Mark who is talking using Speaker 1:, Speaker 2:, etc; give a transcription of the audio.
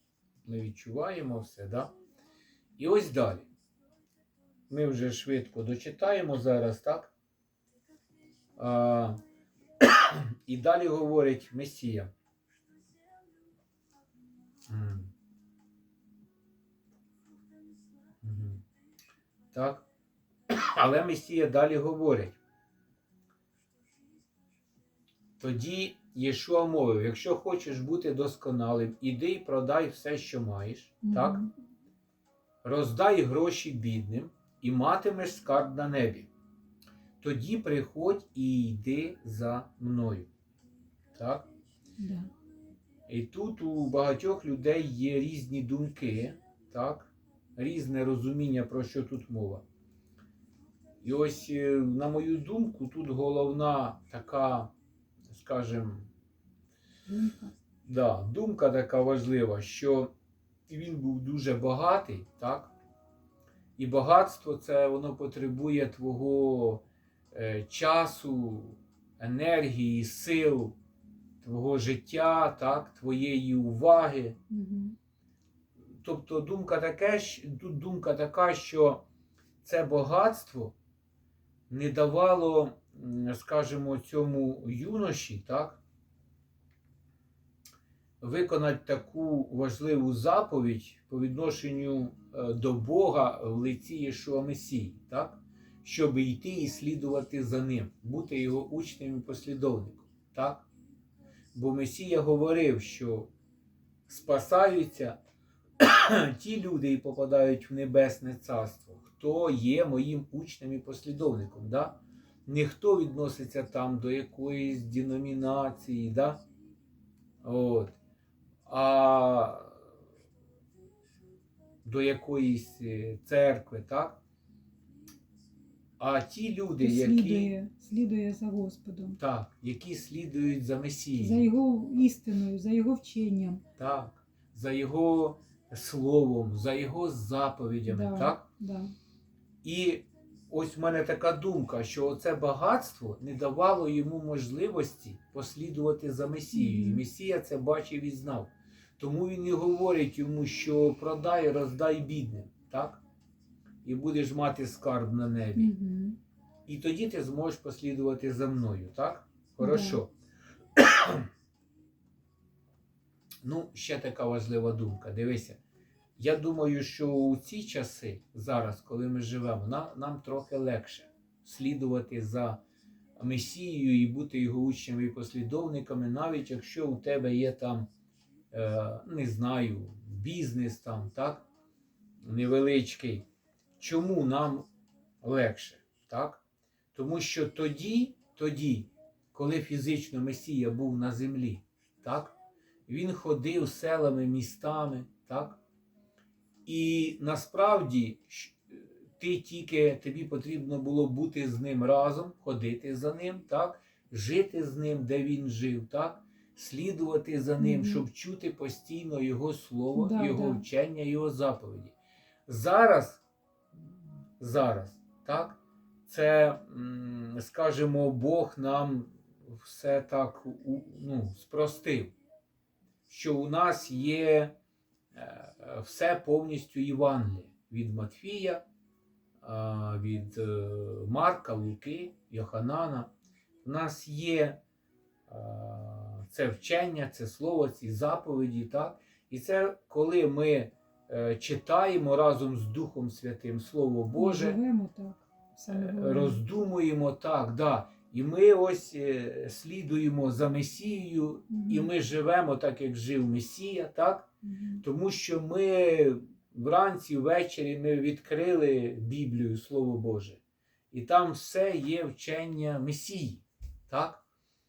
Speaker 1: ми відчуваємо все, да? І ось далі. Ми вже швидко дочитаємо зараз, так? А, і далі говорить Месія. Так. Але Месія далі говорить. Тоді Єшуа мовив: якщо хочеш бути досконалим, іди і продай все, що маєш, так? Роздай гроші бідним і матимеш скарб на небі. Тоді приходь і йди за мною. Так?
Speaker 2: Да.
Speaker 1: І тут у багатьох людей є різні думки, так? різне розуміння, про що тут мова. І ось, е, на мою думку, тут головна така, скажімо,
Speaker 2: Думка.
Speaker 1: Да, думка така важлива, що він був дуже багатий, так? І багатство це воно потребує твого е, часу, енергії, сил, твого життя, так, твоєї уваги.
Speaker 2: Мгм.
Speaker 1: Тобто думка таке, тут думка така, що це багатство не давало, скажімо, цьому юноші, так? Виконати таку важливу заповідь по відношенню е, до Бога в лиці Єшуа Месії, так? щоб йти і слідувати за ним, бути його учнем і послідовником. Так? Бо Месія говорив, що спасаються ті люди і попадають в Небесне Царство, хто є моїм учнем і послідовником. Да? Не хто відноситься там до якоїсь деномінації, да? От. А до якоїсь е, церкви, так? А ті люди,
Speaker 2: Хто
Speaker 1: які,
Speaker 2: слідує, слідує за Господом,
Speaker 1: так, які слідують за Месією.
Speaker 2: за його істиною, за його вченням.
Speaker 1: Так, за його словом, за його заповідями.
Speaker 2: Да.
Speaker 1: Так?
Speaker 2: Да.
Speaker 1: І ось в мене така думка, що це багатство не давало йому можливості послідувати за Месією. І
Speaker 2: Мгм.
Speaker 1: Месія це бачив і знав. Тому він і говорить йому, що продай, роздай бідним, так? І будеш мати скарб на небі.
Speaker 2: Мгм.
Speaker 1: І тоді ти зможеш послідувати за мною, так? Хорошо. ну, ще така важлива думка. Дивися. Я думаю, що у ці часи, зараз, коли ми живемо, нам, нам трохи легше слідувати за Месією і бути його учнями і послідовниками, навіть якщо у тебе є там, не знаю, бізнес там, так? Невеличкий. Чому нам легше? Так? Тому що тоді, тоді, коли фізично Месія був на землі, так? він ходив селами, містами, так? І насправді ти тільки тобі потрібно було бути з ним разом, ходити за ним, так? жити з ним, де він жив, так? Слідувати за ним,
Speaker 2: Мгм.
Speaker 1: щоб чути постійно його слово,
Speaker 2: Да,
Speaker 1: його
Speaker 2: да.
Speaker 1: вчення, його заповіді. Зараз, зараз, так? Це, скажімо, Бог нам все так ну, спростив, що у нас є е, все повністю Євангеліє від Матфія, від е, Марка, Луки, Йоханана. У нас є е, це вчення, це слово, ці заповіді. Так? І це коли ми е, читаємо разом з Духом Святим Слово Боже,
Speaker 2: Живемо так. Саме
Speaker 1: е, роздумуємо так, да. і ми ось е, слідуємо за Месією, і ми живемо так, як жив Месія, так?
Speaker 2: Мгм.
Speaker 1: Тому що ми вранці, ввечері ми відкрили Біблію, Слово Боже, і там все є вчення Месії. Так?